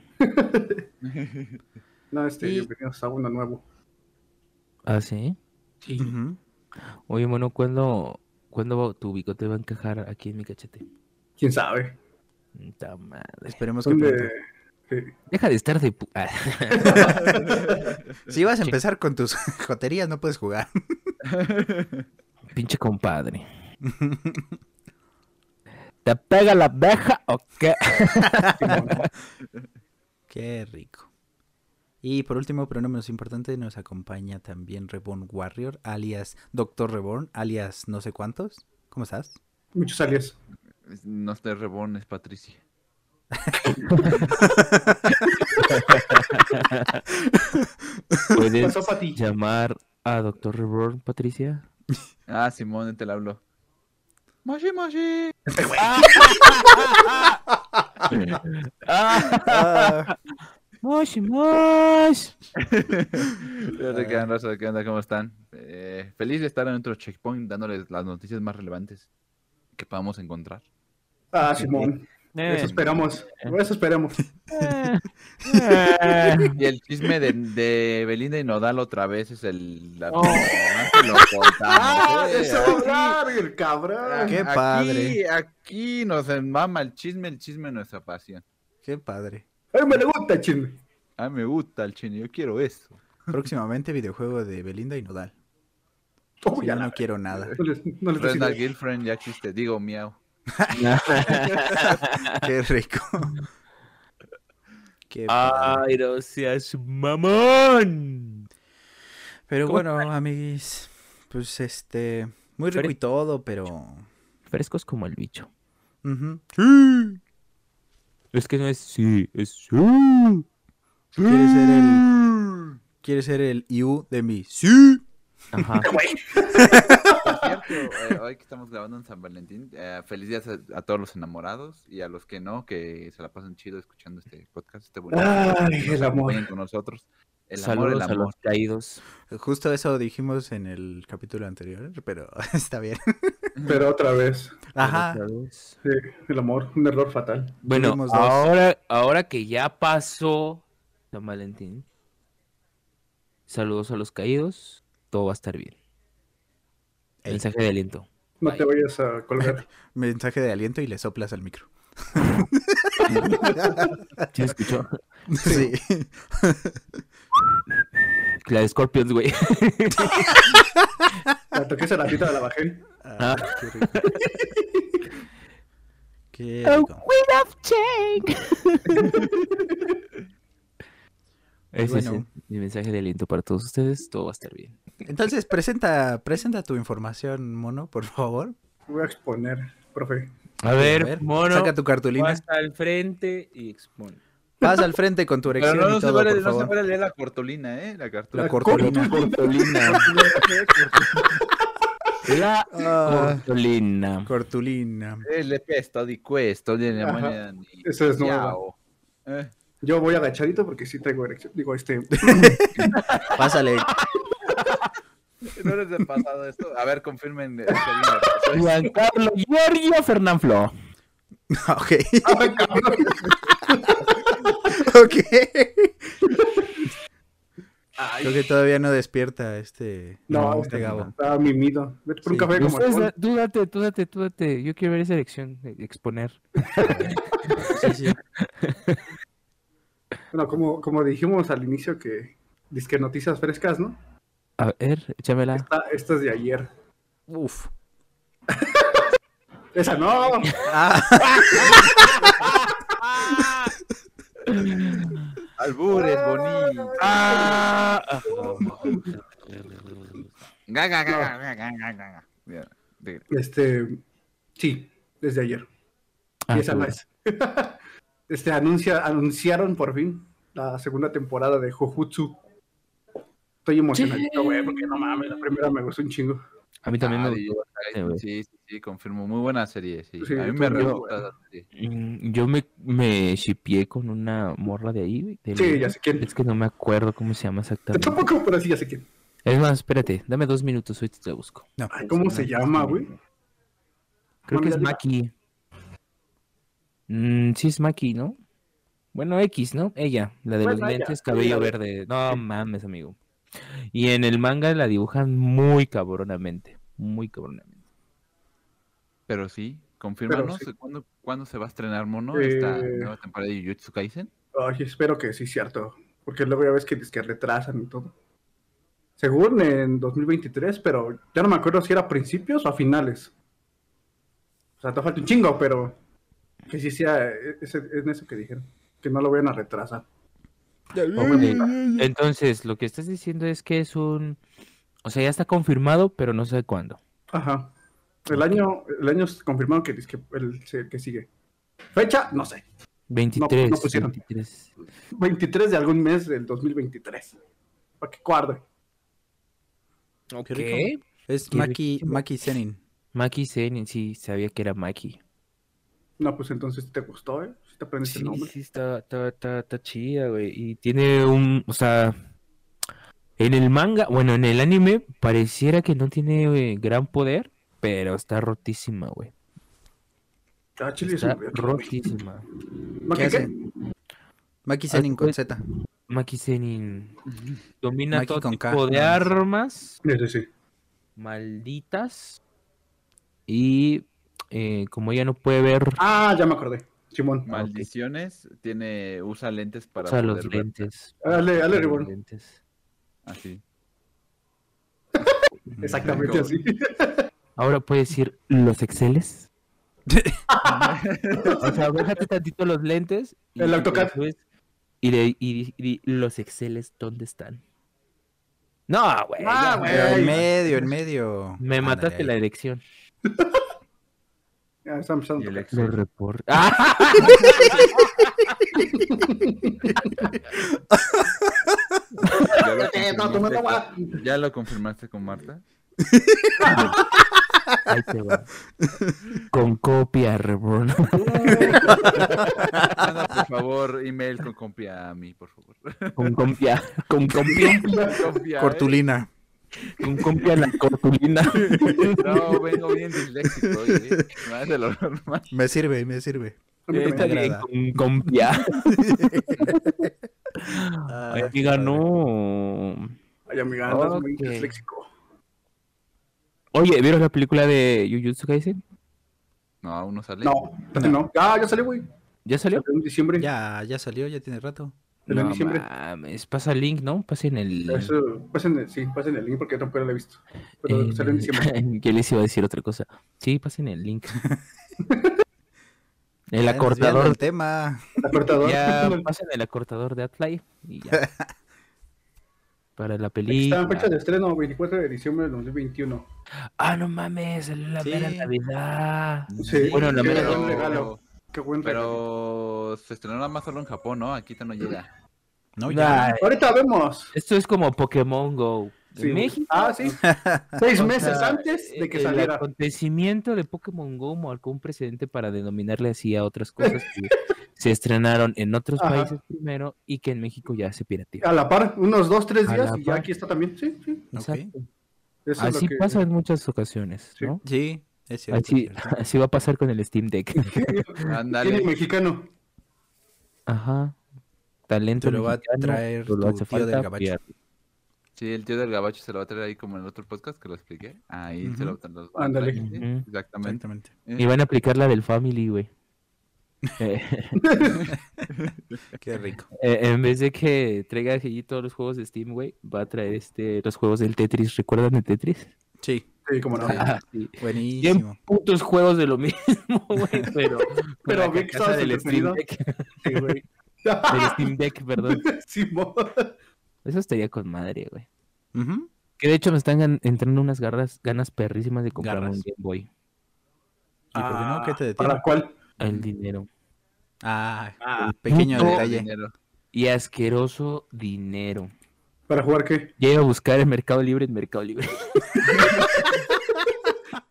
No, este, Y- bienvenidos a uno nuevo. ¿Ah, sí? Sí. Ujú. Oye, mono, ¿cuándo, ¿cuándo va- tu bigote va a encajar aquí en mi cachete? ¿Quién sabe? Pues Ta madre. Esperemos que ¿Dónde? pronto. Sí. Deja de estar de... pu- Ah, Si vas a empezar con tus joterías, no puedes jugar. pinche compadre. ¿Te pega la abeja o qué? Qué rico. Y por último, pero no menos importante, nos acompaña también Reborn Warrior, alias Doctor Reborn, alias no sé cuántos. ¿Cómo estás? Muchos alias. No te rebones, Patricia. ¿Puedes Pasó para ti. llamar a Doctor Reborn, Patricia? Ah, Simón, te la habló. Moshi, moshi. Ah. Mosh, mosh. Ah. Fíjate que andan, raza, ¿Qué onda? ¿Cómo están? Eh, feliz de estar en otro checkpoint dándoles las noticias más relevantes que podamos encontrar. Ah, Simón. Eh. Eso esperamos. Eso esperamos. Eh. Y el chisme de, de Belinda y Nodal otra vez es el. La, No. Te lo contamos, ¡Ah! eh. ¡De eso va a hablar, el cabrón! Ah. Qué Aquí- padre. Aquí nos enmama el chisme, el chisme es nuestra pasión. Qué padre. ¡Ay, me le gusta, el chisme! A mí me gusta el chisme, yo quiero eso. Próximamente videojuego de Belinda y Nodal. Oh, Si ya no, la- no quiero nada. No les, no les Renal decido. Girlfriend ya existe, digo miau. Ah. Qué rico. Qué Ah, padre. Ay, no seas mamón. Pero ¿cómo bueno, amiguis, pues este, muy rico Fre- y todo, pero... Frescos como el bicho. Ujú. Es que no es sí, es sí. ¿Quieres ser el... ¿Quieres ser el IU de mí? Sí. Ajá. Por cierto, hecho, eh, hoy que estamos grabando en San Valentín, eh, feliz día a, a todos los enamorados y a los que no, que se la pasen chido escuchando este podcast. Este bonito Ay, podcast, que el nos amor. acompañen con nosotros. El Saludos amor, el a amor. los caídos. Justo eso dijimos en el capítulo anterior, pero está bien. Pero otra vez. Ajá. Caídos. Sí, el amor, un error fatal. Bueno, Tuvimos dos. ahora, ahora que ya pasó San Valentín, saludos a los caídos, todo va a estar bien. Ey. Mensaje de aliento. No te vayas a colgar. Mensaje de aliento y le soplas al micro. ¿Sí escuchó? Sí. La de Scorpions, güey. La toqué esa ratita de la bajé. Ah, Ah. Qué rico. Qué rico. Ese es Bueno. el- mi mensaje de aliento para todos ustedes, todo va a estar bien. Entonces, presenta, presenta tu información, mono, por favor. Voy a exponer, profe. A ver, mono, saca tu cartulina. pasa al frente y expone. Vas al frente con tu erección Pero no, no y se todo, vale, por no se favor. vale leer la cortolina, ¿eh? La cartolina. La cortolina. Cortolina. La Ah, cortolina. cortulina. El EP está Eh, di questo, di Alemania, ni- Esa es nueva. Yao. Eh, Yo voy agachadito porque sí traigo erección. Digo, este. Pásale. No les he pasado esto. A ver, confirmen. eh, que alguien la pasó. Juan Carlos Giorgio Fernanfloo. Ah, ok. Ah, ok. Creo que todavía no despierta este. No, este Gabo. Estaba mimido. Vete por un Sí. café como el Ustedes, Juan. da- tú date, tú date, tú date. Yo quiero ver esa elección, exponer. Sí, sí. Bueno, como, como dijimos al inicio que. Disque noticias frescas, ¿no? A ver, échamela. Esta, esta es de ayer. Uf. Esa no. Ah, Albures, bonito. Ah, Ga, ga, ga, ga, ga, ga, ga, ga. Ya, de- Este. Sí, desde ayer. Ah, y esa no bueno. es. este, anuncia, anunciaron por fin la segunda temporada de Jujutsu. Estoy emocionadito, güey, porque no mames, la primera me gustó un chingo. A mí también Ah, me sí, gustó. bastante, güey. Sí, sí, sí, confirmo. Muy buena serie, sí. Sí, a mí tú me muy re buena. gusta la serie. Mm, Yo me, me shipié con una morra de ahí. güey, de Sí, la- ya sé quién. Es que no me acuerdo cómo se llama Yo exactamente. tampoco, pero sí ya sé quién. Es más, espérate, dame dos minutos, ahorita te la busco. no. Ay, ¿Cómo se llama, güey? Creo que Bueno, es ya Maki. Mm, sí, es Maki, ¿no? Bueno, X, ¿no? Ella, la de los Bueno, ella, lentes, ella, cabello ella. verde. No mames, amigo. Y en el manga la dibujan muy cabronamente. Muy cabronamente. Pero sí, confírmanos. sí. ¿cuándo, cuándo se va a estrenar, mono? Eh. Esta nueva temporada de Jujutsu Kaisen. Ah, Ay, espero que sí, cierto. Porque luego ya ves que, que retrasan y todo. Según en 2023, pero ya no me acuerdo si era a principios o a finales. O sea, te falta un chingo, pero que sí sea eh, ese- en eso que dijeron. Que no lo vayan a retrasar. Oh, Entonces, lo que estás diciendo es que es un. O sea, ya está confirmado, pero no sé cuándo. pues, Ajá. El año, el año es confirmado que, que el se- que sigue. Fecha, no sé. 23. no pusieron. 23. 23 de algún mes del 2023. Para que guarde. Qué rico. Es Qué Maki, riquísimo. Maki Zenin. Maki Zenin, sí, sabía que era Maki. No, pues entonces te gustó, ¿eh? Si te aprendes el Sí, nombre. sí, está, está, está, está chida, güey. Y tiene un, o sea, en el manga, bueno, en el anime pareciera que no tiene güey, gran poder, pero está rotísima, güey. Ah, chile, Está se me olvidó. rotísima. ¿No, ¿Qué qué, hace? qué? Maki Zenin con pues, Z. Maki Zenin domina Maki todo con K, tipo de nada más. armas Sí, sí, sí. malditas y eh, como ella no puede ver, Ah, ya me acordé. Simón. Ah, ok. Maldiciones. Tiene, usa lentes para usa los poder ver. Ah, lentes. Dale, dale, Los Reborn. lentes. Así. eh, Exactamente Como- así. Ahora puedes decir los exceles. o sea, bájate tantito los lentes. y- El AutoCAD. y le subes- Y, de, y, di- y di, los exceles, ¿dónde están? No, güey. Ah, ya, güey. Pero en Ey. medio, en medio. Me Ándale, mataste ahí. la dirección. Ya está empezando. Y el ex- Los report. ¡Ah! ya lo Eh, no, confirmaste tomando agua. con- ¿Ya lo confirmaste con Marta? Ahí te va. Con copia, Reborn. Manda, por favor, email con compia a mí, por favor. Con copia. Con copia. Compia, ¿eh? Cortulina. Con copia la cortulina. No, vengo bien disléxico, oye. Más de lo normal. Me sirve, me sirve. A mí Está también. bien, agrada. con copia. Ay, Ay, amiga, padre. no. Ay, amiga, andas muy Ok. disléxico. Oye, ¿vieron la película de Jujutsu Kaisen? No, aún no sale. No, no. no. Ah, ya salió, güey. ¿Ya salió? Salió en diciembre. Ya, ya salió, ya tiene rato. Salió en No diciembre. mames, pasa el link, ¿no? Pasa en el... Eso, pasen el, sí, pasen el link porque yo tampoco lo he visto. Pero eh, salió en diciembre. Yo les iba a decir otra cosa. Sí, pasen el link. Ya el nos viene acortador. El tema. Acortador. Ya pasen el acortador de Atfly y ya. Para la Está en película. fecha de estreno, 24 de diciembre del 2021. Ah, no mames, salió la Sí. mera Navidad. Sí, Bueno, la qué mera- buen regalo. Qué buen regalo. Pero se estrenó nada más solo en Japón, ¿no? Aquí te no llega. No, ya. Ay, Ahorita vemos. esto es como Pokémon Go. En Sí. México. Ah, sí. Seis O meses sea, eh, antes de que el saliera. acontecimiento de Pokémon Go marcó un precedente para denominarle así a otras cosas que se estrenaron en otros Ajá. Ah, países primero y que en México ya se pirateó. A la par, unos dos, tres A días la y ya par. aquí está también. Sí, sí. Ok. Exacto. Eso es lo Así que- pasa en muchas ocasiones, Sí. ¿no? Sí, es cierto. Así, es cierto. así va a pasar con el Steam Deck. Tiene Ándale. mexicano. Ajá. Talento. Te lo va a mexicano, traer pero lo tu hace tío del falta gabacho. piratear. Sí, el tío del gabacho se lo va a traer ahí como en el otro podcast que lo expliqué. Ahí se lo los va a Ándale. traer, sí, Ujú. Exactamente. Exactamente. Y van a aplicar la del Family, güey. Eh, Qué rico. eh, en vez de que traiga allí todos los juegos de Steam, güey, va a traer este los juegos del Tetris. ¿Recuerdan el Tetris? Sí, Sí, como no. Sí. Ah, sí. buenísimo. putos juegos de lo mismo, güey, pero, Pero con la Vic, carcasa ¿sabes el del Steam preferido? Deck, Sí, güey. del Steam Deck, perdón. Simón. Eso estaría con madre, güey. Ujú. Que de hecho me están gan- entrando unas garras, ganas perrísimas de comprar Garras. un Game Boy. ¿Y por qué no? ¿Qué te detiene? ¿Para cuál? El dinero. Ah, Ah, pequeño puto. detalle. Y asqueroso dinero. ¿Para jugar qué? Ya iba a buscar en Mercado Libre, en Mercado Libre.